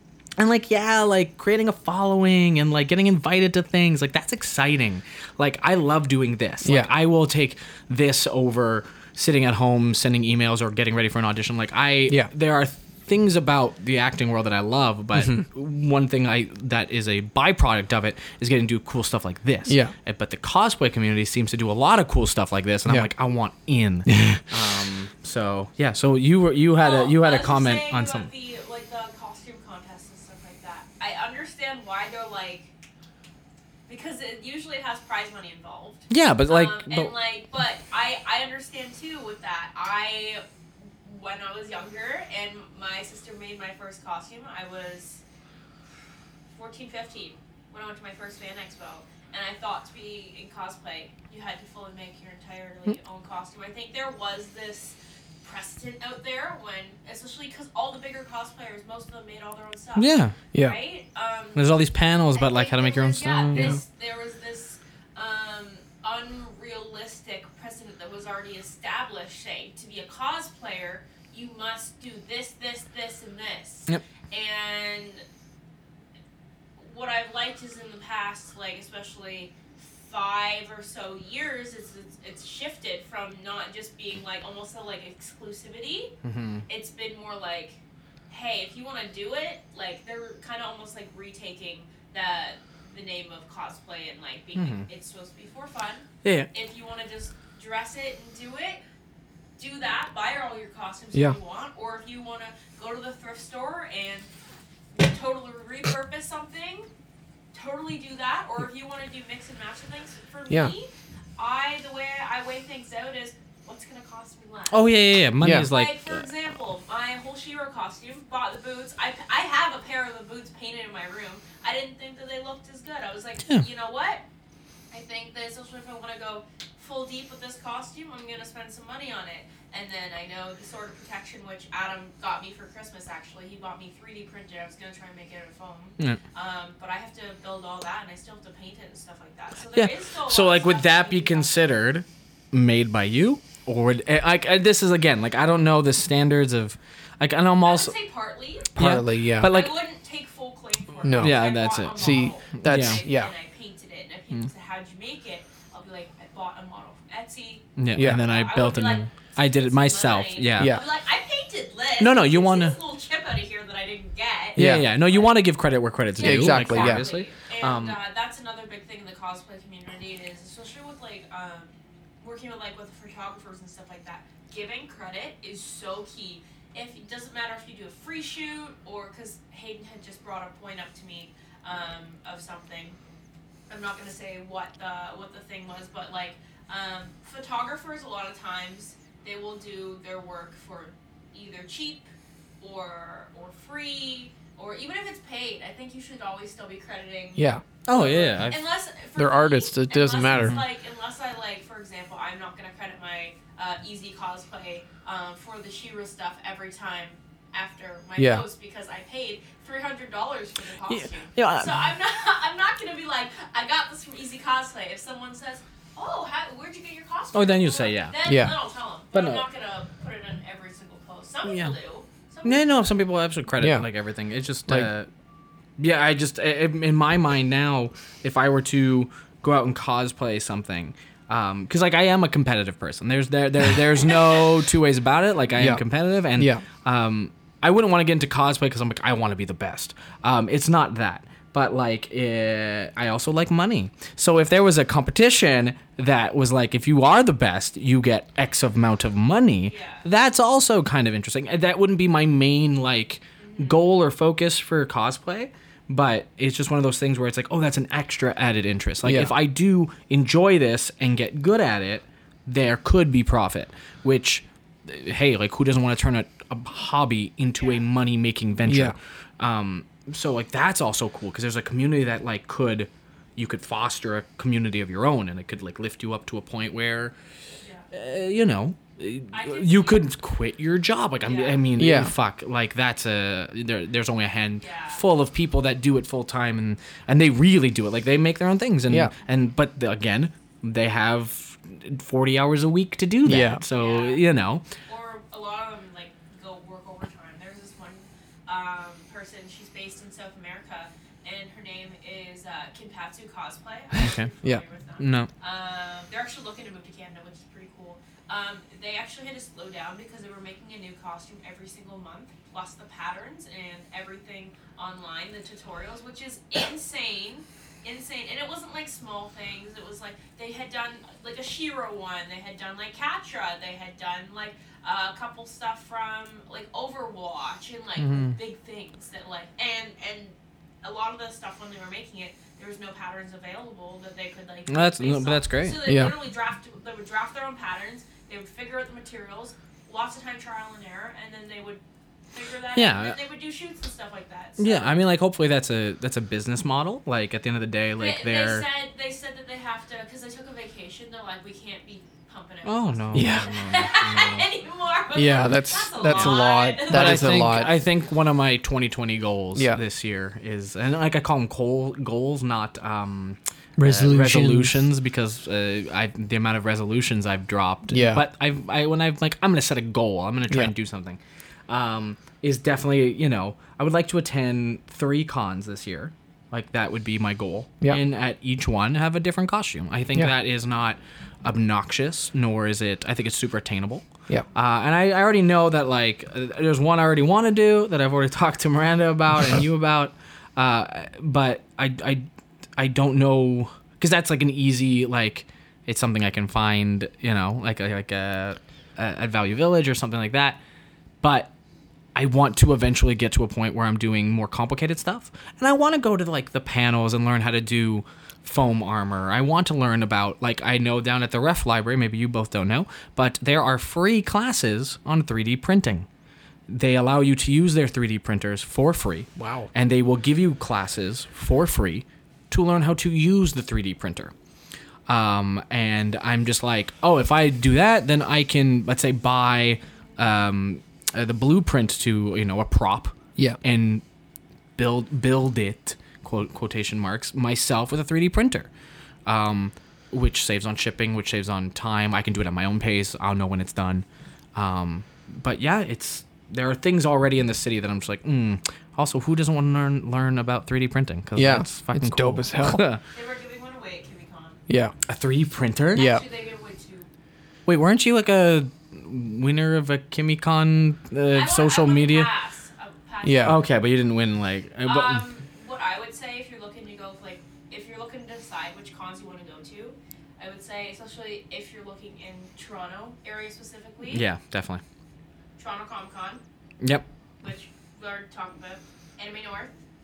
And like, yeah, like creating a following and like getting invited to things, like that's exciting. Like I love doing this. Like Yeah. I will take this over sitting at home sending emails or getting ready for an audition. Like I Yeah. there are things about the acting world that I love, but Mm-hmm. one thing I that is a byproduct of it is getting to do cool stuff like this. Yeah. Uh, But the cosplay community seems to do a lot of cool stuff like this and Yeah. I'm like I want in. um so yeah, so you were you had a you had a Oh, I was just comment saying on about something. The, like the costume contests and stuff like that. I understand why they're like because it usually has prize money involved. Yeah, but like um, but- and like, but I I understand too with that. I when I was younger and my sister made my first costume, I was 14, 15 when I went to my first fan expo. And I thought to be in cosplay, you had to fully make your entirely Hmm. own costume. I think there was this precedent out there when, especially because all the bigger cosplayers, most of them made all their own stuff. yeah. Yeah. Right? Um, There's all these panels I about like think how to there make your own was- yeah, stuff. This, there was this um, unrealistic precedent that was already established saying to be a cosplayer, you must do this, this, this, and this. Yep. And what I've liked is in the past, like especially five or so years, it's it's, it's shifted from not just being like almost a like exclusivity Mhm. Mm-hmm. it's been more like, hey, if you want to do it, like they're kind of almost like retaking the the name of cosplay and like being Mm-hmm. like, it's supposed to be for fun. Yeah. If you want to just dress it and do it, do that. Buy all your costumes Yeah. if you want, or if you want to go to the thrift store and totally repurpose something, totally do that. Or if you want to do mix and match of things, for Yeah. me, I the way I weigh things out is what's gonna cost me less. Oh yeah, yeah, yeah. Money Yeah. is Like, like for example, my whole Shiro costume, bought the boots. I, I have a pair of the boots painted in my room. I didn't think that they looked as good. I was like, Yeah. you know what? I think that especially if I want to go full deep with this costume, I'm gonna spend some money on it. And then I know the sword of protection, which Adam got me for Christmas. Actually, he bought me 3D printed. I was gonna try and make it out of foam. Yeah. Um, but I have to build all that, and I still have to paint it and stuff like that. So yeah. there is still. a So lot of like, would stuff that need be to done. considered made by you, or would eh, like eh, this is again like I don't know the standards of like and I'm I would also say partly. Partly, yeah. but like I wouldn't take full claim for it. No. Yeah, I that's bought it. a See, model that's- and, yeah. And I painted it, and I Mm. painted. it, So how'd you make it? I'll be like, I bought a model from Etsy. yeah, Yeah. and then I would built be it. like, and I did it "It's myself. mine." Yeah. Yeah. I'd be like, I painted this. No, no, you It's wanna- this little chip out of here that I didn't get. Yeah, Yeah. yeah. No, you want to give credit where credit's due. Yeah, like, exactly, yeah. Obviously. And Um, uh, that's another big thing in the cosplay community is especially with like um, working with like with the photographers and stuff like that. Giving credit is so key. If it doesn't matter if you do a free shoot or because Hayden had just brought a point up to me um, of something. I'm not gonna say what the what the thing was, but like um, photographers, a lot of times they will do their work for either cheap or or free or even if it's paid. I think you should always still be crediting Yeah. Uh, Oh yeah, I've, unless for They're me, artists, it doesn't unless it's matter. Like unless I like, for example, I'm not gonna credit my uh, easy cosplay um, for the Shira stuff every time after my Yeah. post because I paid three hundred dollars for the costume. yeah, uh, so I'm not I'm not gonna be like I got this from Easy Cosplay. If someone says, "Oh, how, where'd you get your costume?" Oh, then you from?" say, yeah. Then, Yeah. then I'll tell them. But But, I'm no. not gonna put it in every single post. Some people Yeah. do. Some Yeah, people no, some people absolutely credit Yeah. like everything. It's just, Like- uh, yeah, I just i- in in my mind now, if I were to go out and cosplay something, because like I am a competitive person. There's there, there there's no two ways about it. Like I Yeah. am competitive, and Yeah. um, I wouldn't want to get into cosplay because I'm like I want to be the best. Um, it's not that. But like, eh, I also like money. So if there was a competition that was like, if you are the best, you get X amount of money. Yeah. That's also kind of interesting. And That wouldn't be my main like goal or focus for cosplay, but it's just one of those things where it's like, oh, that's an extra added interest. Like Yeah. if I do enjoy this and get good at it, there could be profit, which uh, hey, like who doesn't want to turn a, a hobby into a money making venture? Um so like that's also cool because there's a community that like could you could foster a community of your own and it could like lift you up to a point where uh, you know, I could you see- could quit your job. Like I'm, Yeah. I mean, Yeah. fuck. Like that's a there, there's only a handful Yeah. of people that do it full time, and and they really do it. Like they make their own things, and Yeah. and but the- again, they have forty hours a week to do that. Yeah. So Yeah. you know, or a lot of them like go work overtime. There's this one um, person, she's based in South America, and her name is uh, Kinpatsu Cosplay. I don't know if Okay. Mm. you're Yeah. familiar with them. no, Um, they're actually looking to move to Canada, which is pretty cool. Um, they actually had to slow down because they were making a new costume every single month, plus the patterns and everything online, the tutorials, which is insane. Insane, and it wasn't like small things. It was like they had done like a Shiro one. They had done like Catra. They had done like a couple stuff from like Overwatch and like Mhm. big things that like and and a lot of the stuff when they were making it, there was no patterns available that they could like. that's based no, off. but that's great. So they Yeah. literally draft. They would draft their own patterns. They would figure out the materials. Lots of time trial and error, and then they would figure that. Yeah. out, and then they would do shoots and stuff like that. So Yeah, I mean, like hopefully that's a that's a business model. Like at the end of the day, like they, they're they said they said that they have to because they took a vacation. They're like, we can't be pumping out. oh no, Yeah. no, no, no, no. anymore. I'm Yeah, like, that's- that's a lot. That But is I a think, lot. I think one of my 2020 goals Yeah. this year is, and like I call them goal, goals, not um, uh, Resolutions. resolutions because uh, I, the amount of resolutions I've dropped. Yeah. But I've, I, when I've like, I'm gonna set a goal. I'm gonna try Yeah. and do something. Um, is definitely you know I would like to attend three cons this year. Like that would be my goal. Yeah. And at each one have a different costume. I think Yeah. that is not obnoxious, nor is it. I think it's super attainable. Yeah. Uh, and I, I already know that like uh, there's one I already want to do that I've already talked to Miranda about and you about, uh, but I, I I don't know because that's like an easy like it's something I can find you know like like uh, at Value Village or something like that, but I want to eventually get to a point where I'm doing more complicated stuff. And I want to go to like the panels and learn how to do foam armor. I want to learn about like I know down at the ref library, maybe you both don't know, but there are free classes on 3D printing. They allow you to use their 3D printers for free. Wow. And they will give you classes for free to learn how to use the 3D printer. Um, and I'm just like, oh, if I do that, then I can, let's say, buy um, uh, the blueprint to you know a prop, Yeah. and build build it quote quotation marks myself with a 3D printer, um, which saves on shipping, which saves on time. I can do it at my own pace. I'll know when it's done. Um, but yeah, it's there are things already in the city that I'm just like, mm. also, who doesn't want to learn learn about 3D printing? Because Yeah, that's fucking it's dope cool. as hell. They were giving one away at KubiCon. Yeah. a 3D printer. Yeah. Actually, they gave away two. Wait, weren't you like a winner of a KimmyCon I uh, won- social I won a media? pass, a pass. Yeah. Uh, Okay, but you didn't win like. uh, But, Um, what I would say if you're looking to go, like, if you're looking to decide which cons you want to go to, I would say, especially if you're looking in Toronto area specifically, yeah, definitely. Toronto Comic Con, Yep. which we already talked about, Anime North.